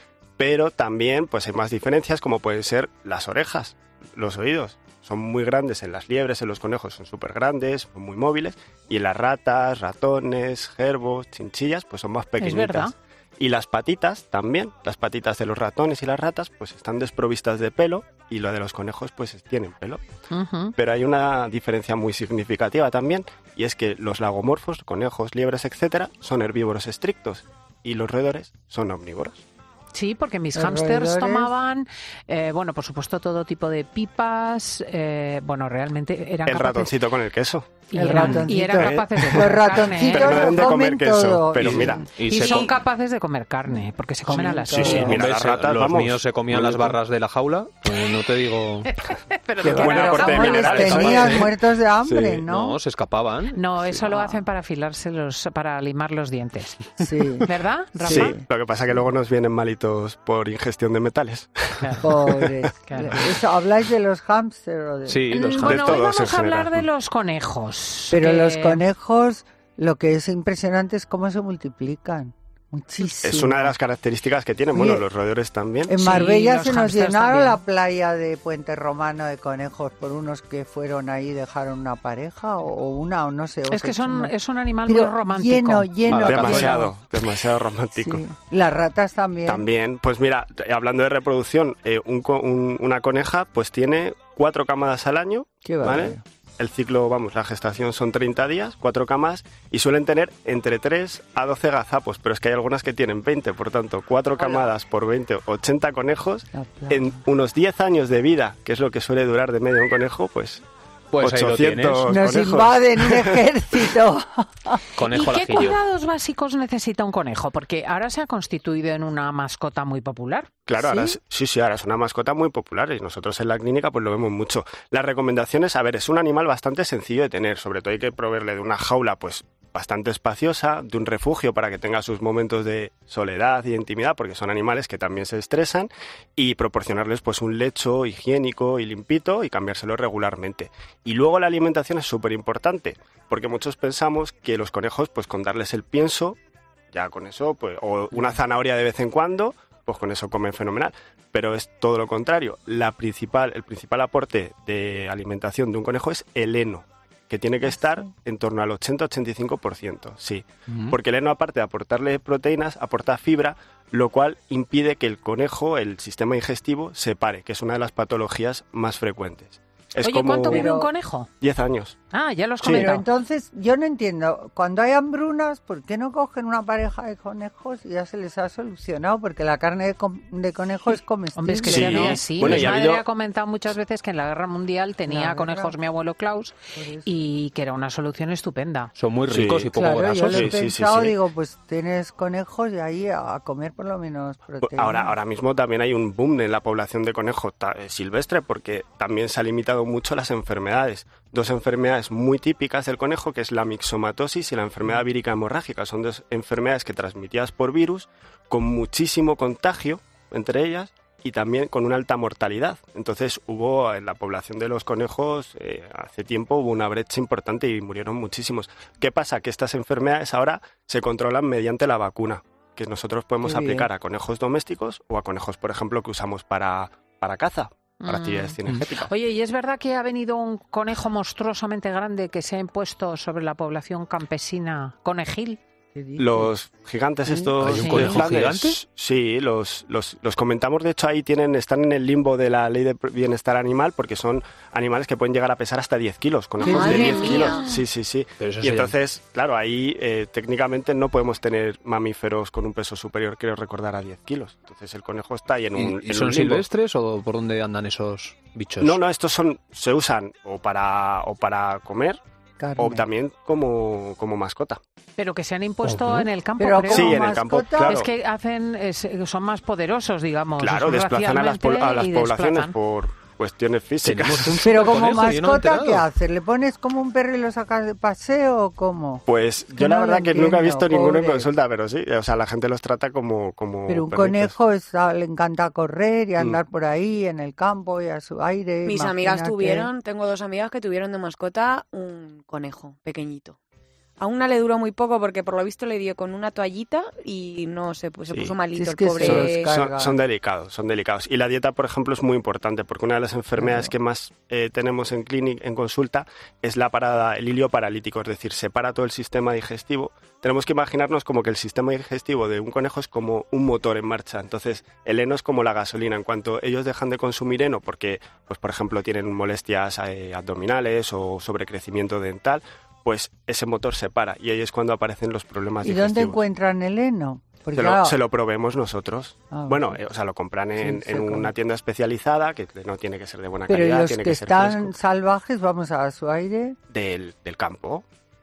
pero también pues hay más diferencias como pueden ser las orejas, los oídos. Son muy grandes en las liebres, en los conejos son súper grandes, son muy móviles. Y en las ratas, ratones, gerbos, chinchillas, pues son más pequeñitas. verdad. Y las patitas también, las patitas de los ratones y las ratas, pues están desprovistas de pelo y lo de los conejos, pues tienen pelo. Ujú. Pero hay una diferencia muy significativa también, y es que los lagomorfos, conejos, liebres, etcétera, son herbívoros estrictos y los roedores son omnívoros. Sí, porque mis Los hámsters roedores. tomaban, eh, bueno, por supuesto, todo tipo de pipas. eh, bueno, realmente eran El capaces... ratoncito con el queso. Y El eran, y eran ratoncito. ¿eh? capaces de Los comer ratoncitos carne, ¿eh? Pero no deben de comer comen queso. todo. Pero Y- mira, Y, se son com- capaces de comer carne, porque se comen a las Sí, Sí, sí, Hombre, mira, las se- ratas, los vamos. míos se comían las barras de la jaula, pues no te digo... Pero Qué no tiene buen razón. aporte de ¿Cómo los minerales, ¿eh? tenías aparte. muertos de hambre, Sí. no? se escapaban. No, eso lo hacen para afilarse los, para limar los dientes. Sí. ¿Verdad, Rafa? sí, lo que pasa que luego nos vienen malitos por ingestión de metales. Claro. Pobres. Claro. Eso, ¿Habláis de los hámster o de...? Sí, los Mm, de bueno, hoy todos en vamos a hablar general. de los conejos. Pero que- los conejos, lo que es impresionante es cómo se multiplican. Muchísimo. Es una de las características que tienen, bueno, Oye, los roedores también. En Sí, Marbella los se nos hámsters llenaron también. la playa de Puente Romano de conejos por unos que fueron ahí y dejaron una pareja o, o una o no sé. o Es que se- son, no- es un animal Pero muy romántico. Lleno, lleno. Vale, lleno. demasiado, demasiado romántico. Sí. Las ratas también. También, pues mira, hablando de reproducción, eh, un co- un- una coneja pues tiene cuatro camadas al año Qué ¿Vale? barbaridad. El ciclo, vamos, la gestación son 30 días, 4 camas, y suelen tener entre 3 a 12 gazapos, pero es que hay algunas que tienen 20, por tanto, 4 camadas por 20, 80 conejos, La plaga. en unos 10 años de vida, que es lo que suele durar de medio un conejo, pues, Pues ahí lo tienes. 800 Nos conejos. invaden un ejército. Conejo al ¿Y qué ajillo. cuidados básicos necesita un conejo? Porque ahora se ha constituido en una mascota muy popular. Claro, ahora ¿Sí? es, sí, sí, ahora es una mascota muy popular y nosotros en la clínica pues lo vemos mucho. Las recomendaciones, a ver, es un animal bastante sencillo de tener, sobre todo hay que proveerle de una jaula pues bastante espaciosa, de un refugio para que tenga sus momentos de soledad y intimidad, porque son animales que también se estresan, y proporcionarles pues un lecho higiénico y limpito y cambiárselo regularmente. Y luego la alimentación es súper importante, porque muchos pensamos que los conejos pues con darles el pienso, ya con eso, pues, o una zanahoria de vez en cuando, pues con eso comen fenomenal. Pero es todo lo contrario. La principal, el principal aporte de alimentación de un conejo es el heno, que tiene que estar en torno al 80-85%. Sí, Mm. porque el heno, aparte de aportarle proteínas, aporta fibra, lo cual impide que el conejo, el sistema digestivo, se pare, que es una de las patologías más frecuentes. Es Oye, como ¿cuánto vive Pero- un conejo? 10 años. Ah, ya los has Sí. Pero comentado. entonces, yo no entiendo, cuando hay hambrunas, ¿por qué no cogen una pareja de conejos y ya se les ha solucionado? Porque la carne de, com- de conejo es comestible. Hombre, es que Sí. se había así. Bueno, mi y ha madre habido- ha comentado muchas veces que en la guerra mundial tenía La conejos guerra. mi abuelo Klaus y que era una solución estupenda. Son muy Sí. ricos y poco Claro, yo grasos. lo he Sí, sí, sí, pensado, sí. digo, pues tienes conejos y ahí a, a comer por lo menos proteína. Pues Ahora, ahora mismo también hay un boom en la población de conejos ta- eh, silvestre porque también se ha limitado mucho las enfermedades. Dos enfermedades muy típicas del conejo, que es la mixomatosis y la enfermedad vírica hemorrágica. Son dos enfermedades que transmitidas por virus, con muchísimo contagio entre ellas y también con una alta mortalidad. Entonces hubo en la población de los conejos, eh, hace tiempo hubo una brecha importante y murieron muchísimos. ¿Qué pasa? Que estas enfermedades ahora se controlan mediante la vacuna, que nosotros podemos Qué bien. aplicar a conejos domésticos o a conejos, por ejemplo, que usamos para, para caza, para Mm. actividades cinegéticas. Oye, ¿y es verdad que ha venido un conejo monstruosamente grande que se ha impuesto sobre la población campesina conejil? ¿Qué dices? Los gigantes Mm. estos ¿Hay un de conejo Flandes, gigante? Sí, los, los, los comentamos. De hecho, ahí tienen, están en el limbo de la ley de bienestar animal porque son animales que pueden llegar a pesar hasta 10 kilos, conejos de Madre 10 mía. kilos. Sí, sí, sí. Pero eso Y se entonces, claro, ahí eh, técnicamente no podemos tener mamíferos con un peso superior, creo recordar, a 10 kilos. Entonces el conejo está ahí en un, ¿Y, en son un limbo. silvestres o por dónde andan esos bichos? No, no, estos son, se usan o para, o para comer Carne. o también como, como mascota. Pero que se han impuesto Ojo. en el campo, Pero creo. Sí, como en el campo, mascota, claro. Es que hacen, es- son más poderosos, digamos. Claro, son desplazan a las, pol- a racialmente las y poblaciones desplazan. por cuestiones Tenemos físicas. un Pero como superconejo, yo no me he mascota, ¿qué enterado. haces? ¿Le pones como un perro y lo sacas de paseo o cómo? Pues yo No la lo verdad que nunca he visto entiendo, ninguno en pobre. consulta, pero sí, o sea, la gente los trata como... como Pero un perritos. Mm. conejo es- a- le encanta correr y andar por ahí en el campo y a su aire. Mis amigas imagínate. tuvieron, tengo dos amigas que tuvieron de mascota un conejo pequeñito. A una le duró muy poco porque por lo visto le dio con una toallita y no se, pu- se Sí. puso Si malito es el que pobre. eso Son, es son- carga. son delicados, son delicados. Y la dieta, por ejemplo, es muy importante porque una de las enfermedades Claro. que más eh, tenemos en clínica, en consulta, es la parada, el ilio paralítico, es decir, se para todo el sistema digestivo. Tenemos que imaginarnos como que el sistema digestivo de un conejo es como un motor en marcha. Entonces, el heno es como la gasolina. En cuanto ellos dejan de consumir heno porque, pues, por ejemplo, tienen molestias eh, abdominales o sobrecrecimiento dental, pues ese motor se para y ahí es cuando aparecen los problemas ¿Y dónde digestivos. encuentran el heno? Porque Se lo, claro, se lo proveemos nosotros. Ah, bueno, vale. eh, o sea, lo compran en, Sí, en se una compra. tienda especializada que no tiene que ser de buena pero ¿y calidad, los tiene que, que, ser están fresco. salvajes, vamos a su aire. del, del campo.